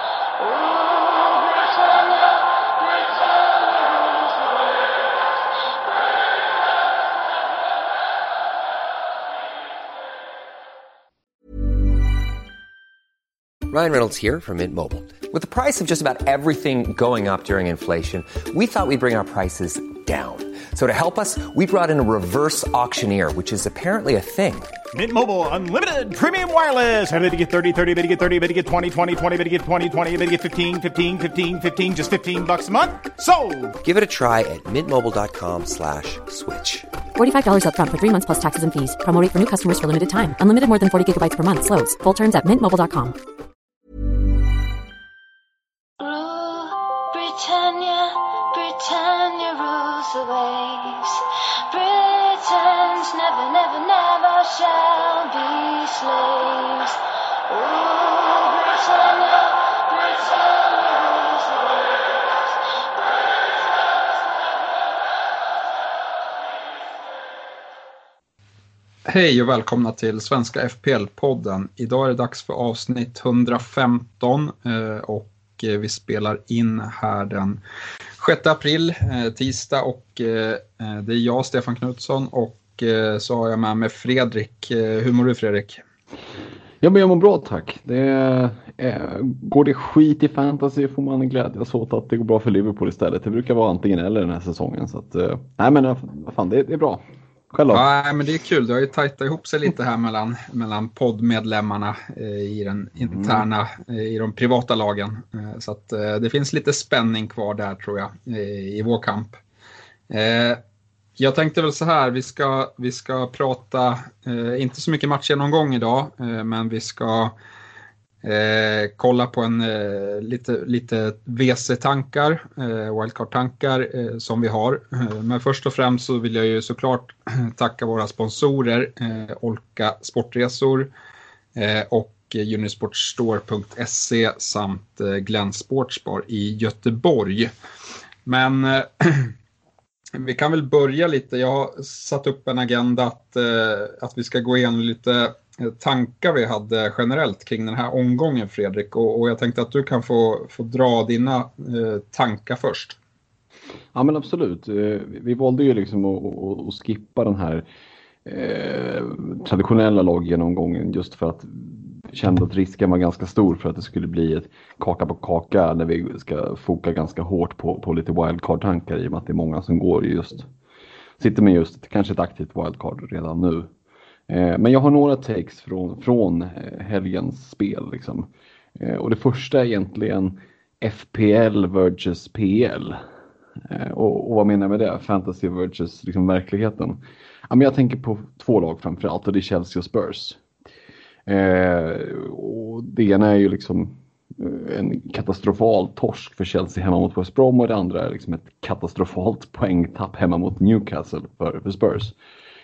Rules the waves. Ryan Reynolds here from Mint Mobile. With the price of just about everything going up during inflation, we thought we'd bring our prices down. So to help us, we brought in a reverse auctioneer, which is apparently a thing. Mint Mobile unlimited premium wireless. Ready to get 30, 30, bit to get 30, bit to get 20, 20, 20, bit to get 20, 20, bit to get 15, 15, 15, 15 just 15 bucks a month. So, Give it a try at mintmobile.com slash switch. $45 up front for three months plus taxes and fees. Promo rate for new customers for limited time. Unlimited more than 40 gigabytes per month. Slows. Full terms at mintmobile.com. rules the waves. Britons never, never, never shall be slaves. Ooh, Britannia, Britannia rules the waves. Hej och välkomna till Svenska FPL-podden. Idag är det dags för avsnitt 115 eh, och eh, vi spelar in här den 6 april, eh, tisdag och eh, eh, det är jag, Stefan Knutsson och så har jag med mig Fredrik. Hur mår du Fredrik? Ja, men jag mår bra tack. Det är, går det skit i fantasy får man glädjas åt att det går bra för Liverpool istället. Det brukar vara antingen eller den här säsongen. Så att, nej men fan, det är bra. Då? Ja, men det är kul. Det har ju tajtat ihop sig lite här mellan, mellan poddmedlemmarna eh, i den interna, eh, i de privata lagen. Eh, så att det finns lite spänning kvar där tror jag i vår kamp. Jag tänkte väl så här, vi ska, vi ska prata, inte så mycket matchgenomgång idag, men vi ska Eh, kolla på en eh, lite, lite WC-tankar, eh, wildcard-tankar eh, som vi har. Eh, men först och främst så vill jag ju såklart tacka våra sponsorer, eh, Olka Sportresor eh, och Unisportstore.se samt eh, Glenn Sportsbar i Göteborg. Men eh, vi kan väl börja lite. Jag har satt upp en agenda att, eh, att vi ska gå igenom lite tankar vi hade generellt kring den här omgången Fredrik. Och, och jag tänkte att du kan få, få dra dina eh, tankar först. Ja men absolut. Eh, vi valde ju liksom att, att, skippa den här eh, traditionella laggenomgången just för att vi kände att risken var ganska stor för att det skulle bli ett kaka på kaka när vi ska foka ganska hårt på, på lite wildcard-tankar i och med att det är många som går just sitter med just kanske ett aktivt wildcard redan nu. Eh, men jag har några takes från, från eh, helgens spel. Liksom. Eh, och det första är egentligen FPL versus PL. Eh, och, och vad menar jag med det? Fantasy versus liksom verkligheten. Ja, men jag tänker på två lag framförallt och det är Chelsea och Spurs. Eh, och det ena är ju liksom eh, en katastrofal torsk för Chelsea hemma mot West Brom och det andra är liksom ett katastrofalt poängtapp hemma mot Newcastle för, för Spurs.